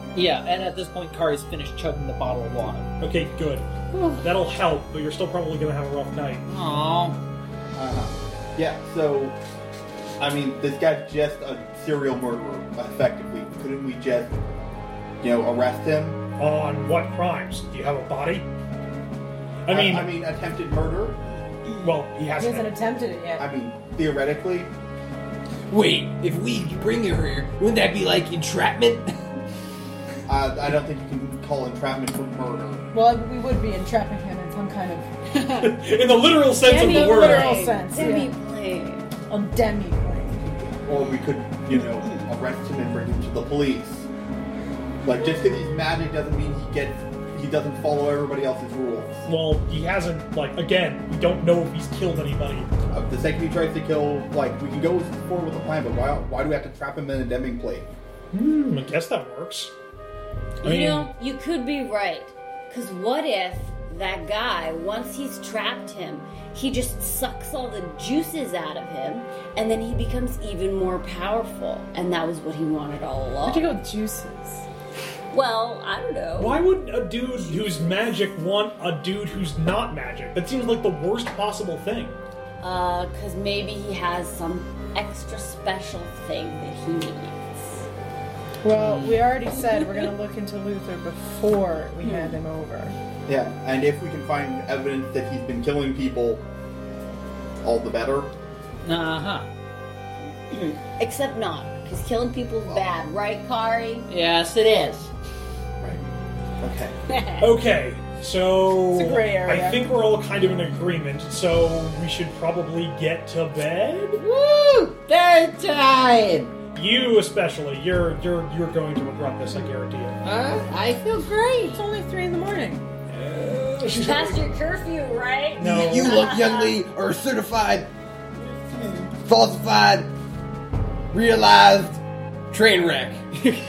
Yeah, and at this point, Kari's finished chugging the bottle of water. Okay, good. That'll help, but you're still probably gonna have a rough night. Aww. Uh-huh. Yeah, so I mean, this guy just a serial murderer, effectively. Couldn't we just, you know, arrest him? On what crimes? Do you have a body? I mean, I, mean, attempted murder. well, he He hasn't. hasn't attempted it yet. I mean, theoretically, Wait, if we bring her here, wouldn't that be like entrapment? I, I don't think you can call entrapment for murder. Well, we would be entrapping him in some kind of in the literal sense of the Demi- word. literal sense, Demi yeah. play. a demi plane. Or we could, you know, arrest him and bring him to the police. Like, just because he's magic doesn't mean he gets, he doesn't follow everybody else's rules. Well, he hasn't, like, again, we don't know if he's killed anybody. Uh, the second he tries to kill, like, we can go forward with the plan, but why, why do we have to trap him in a deming plate? Hmm, I guess that works. I mean- You know, you could be right. Because what if that guy, once he's trapped him, he just sucks all the juices out of him and then he becomes even more powerful? And that was what he wanted all Why'd you along. go with juices? Well, I don't know. Why would a dude who's magic want a dude who's not magic? That seems like the worst possible thing. Because Uh, maybe he has some extra special thing that he needs. Well, we already said we're gonna look into Luther before we hand him over. Yeah, and if we can find evidence that he's been killing people, all the better. Uh huh. Except not. Because killing people is bad, right, Kari? Yes, it is. Right. Okay. Okay, so It's a gray area. I think we're all kind of in agreement. So we should probably get to bed. Woo! Third time. You especially, you're you're you're going to regret this, I guarantee you. Uh, I feel great. It's only three in the morning. Uh, You passed your curfew, right? No. You look, young lady, are certified, falsified, realized train wreck.